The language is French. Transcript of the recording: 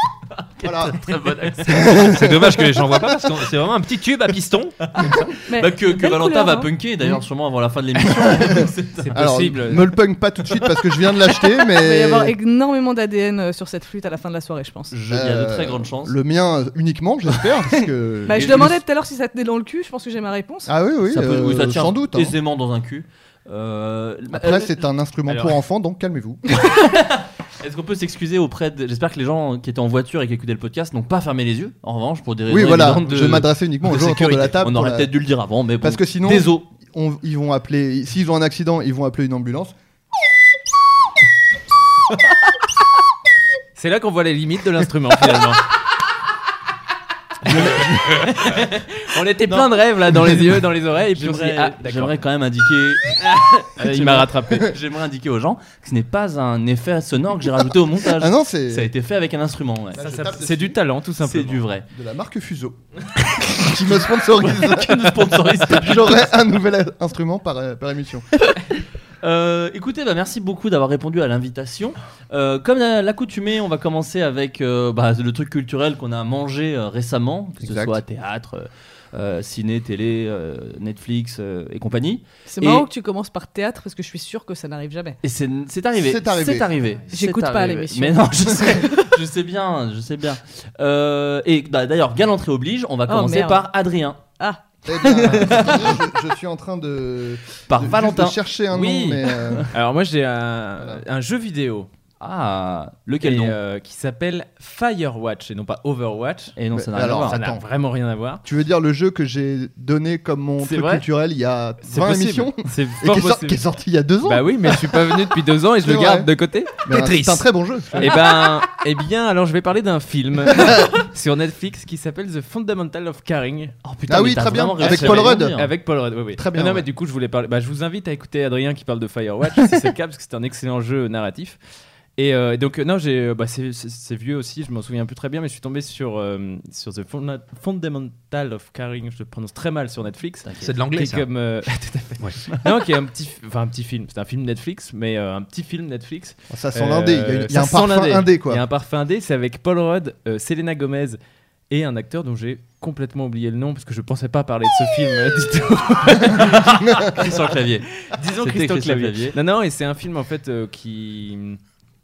Voilà. Très bon accent. C'est dommage que les gens voient pas parce que c'est vraiment un petit tube à piston. Bah, que que Valentin va punker d'ailleurs sûrement avant la fin de l'émission. Alors, me le punk pas tout de suite parce que je viens de l'acheter, mais. Il va y avoir énormément d'ADN sur cette flûte à la fin de la soirée, je pense. Je- il y a de très grandes chances. Le mien euh, uniquement, j'espère. parce que- Bah, je demandais tout à l'heure si ça tenait dans le cul, je pense que j'ai ma réponse. Ah oui, oui, ça peut, euh, oui, ça tient sans doute, hein. aisément dans un cul. Euh, Après, euh, c'est un instrument alors- pour enfants, donc calmez-vous. Est-ce qu'on peut s'excuser auprès de. J'espère que les gens qui étaient en voiture et qui écoutaient le podcast n'ont pas fermé les yeux. En revanche, pour des raisons. Oui, voilà, évidentes de- je m'adressais uniquement aux gens autour de sécurité. la table. On pour aurait la- peut-être dû le dire avant, mais bon. Parce que sinon, Des os. on- ils vont appeler. S'ils ont un accident, ils vont appeler une ambulance. C'est là qu'on voit les limites de l'instrument finalement. On était plein de rêves là dans les yeux, dans les oreilles, et puis on s'est dit, J'aimerais ah, d'accord. j'aimerais quand même indiquer. Ah, il m'a rattrapé. J'aimerais indiquer aux gens que ce n'est pas un effet sonore que j'ai rajouté au montage. Ah non, c'est- Ça a été fait avec un instrument. ouais. Là, je tape dessus. C'est du talent, tout simplement. C'est du vrai. De la marque Fuso. qui me sponsorise. Qui nous sponsorise. J'aurai un nouvel instrument par, euh, par émission. Euh, écoutez, bah, merci beaucoup d'avoir répondu à l'invitation. Euh, comme à l'accoutumée, on va commencer avec euh, bah, le truc culturel qu'on a mangé euh, récemment, que ce Exact. soit théâtre, euh, euh, ciné, télé, euh, Netflix euh, et compagnie. C'est Et- marrant que tu commences par théâtre parce que je suis sûr que ça n'arrive jamais. Et c'est c'est arrivé. C'est arrivé. C'est arrivé. J'écoute C'est pas arrivé. l'émission. Mais non, je sais, je sais bien, je sais bien. Euh, et bah, d'ailleurs, galanterie oblige, on va Oh, commencer merde. par Adrien. Ah. Eh bien, je, je suis en train de. Par de- Valentin. de chercher un Oui. nom, mais. euh, Alors moi j'ai un, un jeu vidéo. Ah, lequel donc euh, Qui s'appelle Firewatch et non pas Overwatch. Et non, ça n'a rien Mais à alors, voir. Ça n'a attends. vraiment rien à voir. Tu veux dire le jeu que j'ai donné comme mon C'est truc vrai culturel il y a C'est 20 possible. émissions C'est et qui fort est, sor- possible. qui est sorti il y a deux ans Bah oui, mais je suis pas venu depuis deux ans et je C'est le vrai. garde de côté. Mais un- c'est un très bon jeu. Et ben, eh bien, alors je vais parler d'un film sur Netflix qui s'appelle The Fundamental of Caring. Oh putain, Ah oui, mais t'as très bien, vraiment avec réussi à Paul Rudd. le dire. Avec Paul Rudd, oui, oui. Très bien, Non, ouais. mais du coup, je voulais parler. Bah, je vous invite à écouter Adrien qui parle de Firewatch si c'est le cas, parce que c'est un excellent jeu narratif. Et euh, donc, euh, non, j'ai. euh, Bah, c'est- c'est c'est vieux aussi, je m'en souviens plus très bien, mais je suis tombé sur, euh, sur The Funda- Fundamental of Caring, je le prononce très mal sur Netflix. C'est de l'anglais, Qui est ça. comme, euh, tout à fait. Ouais. Non, qui est un petit, enfin, un petit film. C'est un film Netflix, mais euh, un petit film Netflix. Oh, Euh, Ça sent l'indé, il y a une- il y a ça un sent parfum indé, quoi. Il y a un parfum indé, c'est avec Paul Rudd, euh, Selena Gomez et un acteur dont j'ai complètement oublié le nom parce que je pensais pas parler de ce film euh, du tout. Christian Clavier. C'était Disons Christian Christian Clavier. Clavier. Non, non, et c'est un film en fait euh, qui. euh,